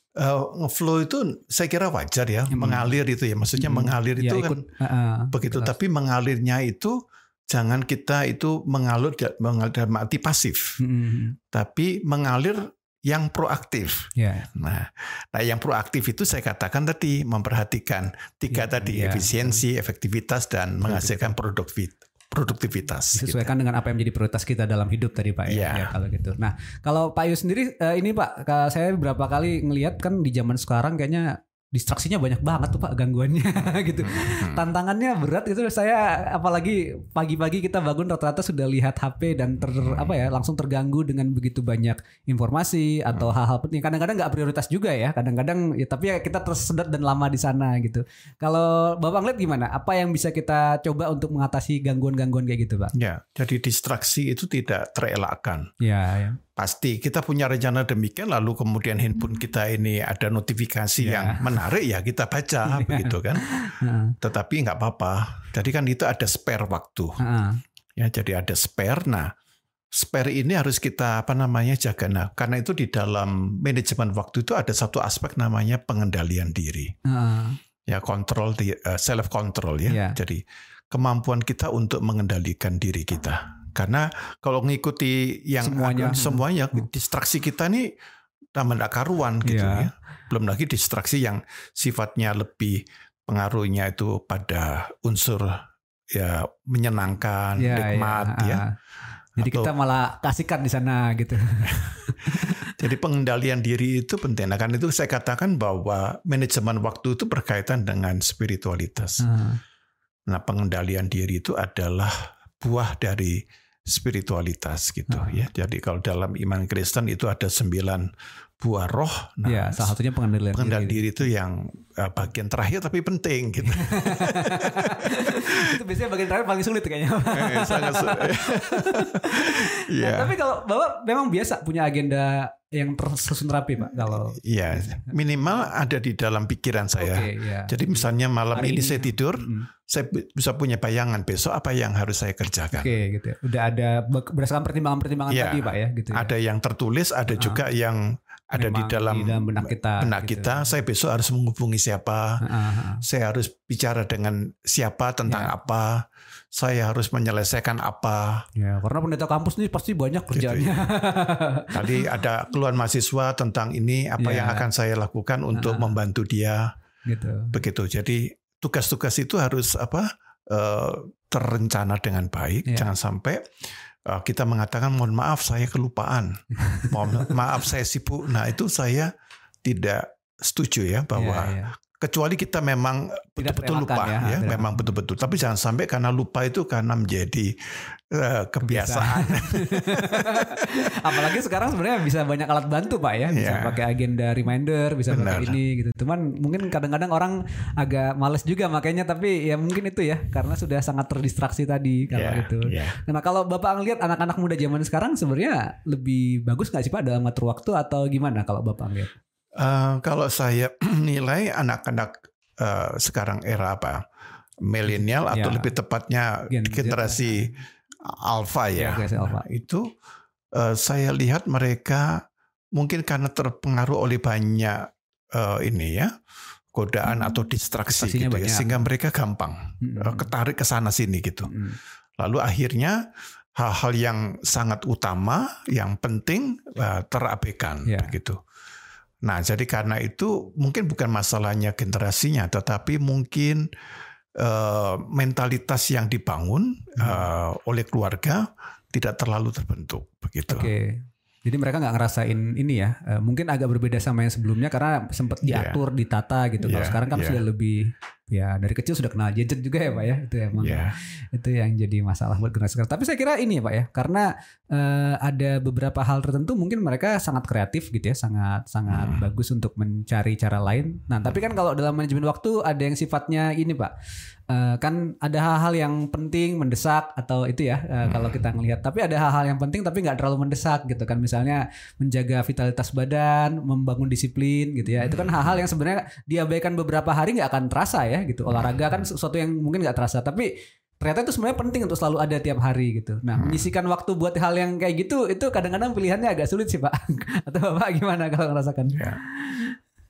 Eh, ngeflow itu saya kira wajar ya, Hmm. mengalir itu ya. Maksudnya Hmm. mengalir Ya, itu kan ikut, heeh, begitu. jelas. Tapi mengalirnya itu jangan kita itu mengalir mengalir dalam arti pasif, Hmm, tapi mengalir yang proaktif. Ya, Nah, nah yang proaktif itu saya katakan tadi memperhatikan tiga Iya, tadi iya, efisiensi, efektivitas dan menghasilkan produktif- produktivitas. gitu. disesuaikan dengan apa yang menjadi prioritas kita dalam hidup tadi Pak ya, Iya. Ya, kalau gitu. Nah kalau Pak Yu sendiri eh, ini Pak, saya beberapa kali ngelihat kan di zaman sekarang kayaknya distraksinya banyak banget tuh Pak gangguannya gitu. Hmm. Tantangannya berat gitu. Saya apalagi pagi-pagi kita bangun rata-rata sudah lihat HP dan ter apa ya langsung terganggu dengan begitu banyak informasi atau hal-hal penting. Kadang-kadang nggak prioritas juga ya. Kadang-kadang ya tapi ya kita tersedot dan lama di sana gitu. Kalau Bapak ngeliat gimana? Apa yang bisa kita coba untuk mengatasi gangguan-gangguan kayak gitu Pak? Ya, jadi distraksi itu tidak terelakkan. Ya, ya. Pasti kita punya rencana demikian, lalu kemudian handphone kita ini ada notifikasi Ya. yang menarik ya kita baca Ya. begitu kan. Heeh. Tetapi nggak apa-apa. Jadi kan itu ada spare waktu. Heeh. Ya, jadi ada spare. Nah, spare ini harus kita apa namanya jaga. Nah, karena itu di dalam manajemen waktu itu ada satu aspek namanya pengendalian diri. Heeh. Ya, kontrol di self control ya. Ya. Jadi kemampuan kita untuk mengendalikan diri kita. Karena kalau mengikuti yang Semuanya. semuanya distraksi kita nih tambah tidak karuan gitu Iya. ya. Belum lagi distraksi yang sifatnya lebih pengaruhnya itu pada unsur ya menyenangkan, Iya, nikmat iya. ya. Jadi Atau- kita malah kasihkan di sana gitu. Jadi pengendalian diri itu penting. Nah, kan itu saya katakan bahwa manajemen waktu itu berkaitan dengan spiritualitas. Ah. Nah, pengendalian diri itu adalah buah dari spiritualitas gitu Ah. ya. Jadi kalau dalam iman Kristen itu ada sembilan buah roh. Nah, Iya, salah satunya pengendalian pengendalian diri. diri itu yang uh, bagian terakhir tapi penting gitu. itu biasanya bagian terakhir paling sulit kayaknya. Eh, Sangat su- Iya. Nah, tapi kalau Bapak memang biasa punya agenda yang tersusun rapi, Pak, kalau Iya, minimal ada di dalam pikiran saya. Oke, iya. Jadi misalnya malam Hari ini ini- saya tidur, Mm. saya bi- bisa punya bayangan besok apa yang harus saya kerjakan. Oke, gitu ya. Udah ada be- berdasarkan pertimbangan-pertimbangan Iya. tadi, Pak ya, gitu ya. Ada yang tertulis, ada juga yang ada di Memang dalam, benak kita. benak gitu. kita. Saya besok harus menghubungi siapa, Ah, ah, ah. saya harus bicara dengan siapa tentang Ya. apa, saya harus menyelesaikan apa. Ya, karena pendeta kampus ini pasti banyak Gitu kerjaannya. Tadi ada keluhan mahasiswa tentang ini, apa Ya. yang akan saya lakukan untuk Ah. membantu dia, gitu. begitu. Jadi tugas-tugas itu harus apa eh, terencana dengan baik, Ya. jangan sampai eh, kita mengatakan mohon maaf saya kelupaan, mohon maaf saya sibuk. Nah itu saya tidak setuju ya bahwa Iya, iya. Kecuali kita memang betul-betul lupa ya, ya, memang betul-betul. Tapi jangan sampai karena lupa itu karena menjadi eh, kebiasaan. Apalagi sekarang sebenarnya bisa banyak alat bantu pak ya, bisa Iya. pakai agenda reminder, bisa pakai Benar. ini gitu. Cuman mungkin kadang-kadang orang agak males juga makanya, tapi ya mungkin itu ya karena sudah sangat terdistraksi tadi kalau Ya, gitu. ya. Nah kalau bapak ngelihat anak-anak muda zaman sekarang sebenarnya lebih bagus nggak sih pak dalam ngatur waktu atau gimana kalau bapak ngelihat? Eh, kalau saya nilai anak-anak eh, sekarang era apa milenial atau Ya. lebih tepatnya Gen generasi alpha ya, Ya, alpha. itu eh, saya lihat mereka mungkin karena terpengaruh oleh banyak eh, ini ya godaan Hmm. atau distraksi Distraksinya gitu ya sehingga mereka gampang eh, ketarik ke sana sini gitu Mm-mm. lalu akhirnya hal-hal yang sangat utama yang penting eh, terabaikan Ya. begitu Nah, jadi karena itu mungkin bukan masalahnya generasinya, tetapi mungkin eh, mentalitas yang dibangun Hmm. eh, oleh keluarga tidak terlalu terbentuk begitu. Oke. Jadi mereka nggak ngerasain ini ya, eh, mungkin agak berbeda sama yang sebelumnya karena sempat Iya. diatur, ditata gitu. Kalau Iya, sekarang kan iya. sudah lebih ya dari kecil sudah kenal gadget juga ya pak ya, itu emang Ya, itu yang jadi masalah buat generasi sekarang. Tapi saya kira ini ya pak ya, karena eh, ada beberapa hal tertentu mungkin mereka sangat kreatif gitu ya, sangat sangat Hmm. bagus untuk mencari cara lain. Nah tapi kan kalau dalam manajemen waktu ada yang sifatnya ini pak, eh, kan ada hal-hal yang penting mendesak atau itu ya Hmm. kalau kita ngelihat. Tapi ada hal-hal yang penting tapi nggak terlalu mendesak gitu kan, misalnya menjaga vitalitas badan, membangun disiplin gitu ya. Itu kan Hmm. hal-hal yang sebenarnya diabaikan beberapa hari nggak akan terasa ya gitu. Olahraga kan sesuatu yang mungkin nggak terasa, tapi ternyata itu sebenarnya penting untuk selalu ada tiap hari gitu. Nah, Hmm. menyisikan waktu buat hal yang kayak gitu itu kadang-kadang pilihannya agak sulit sih, Pak. Atau Bapak gimana kalau ngerasakan? ya.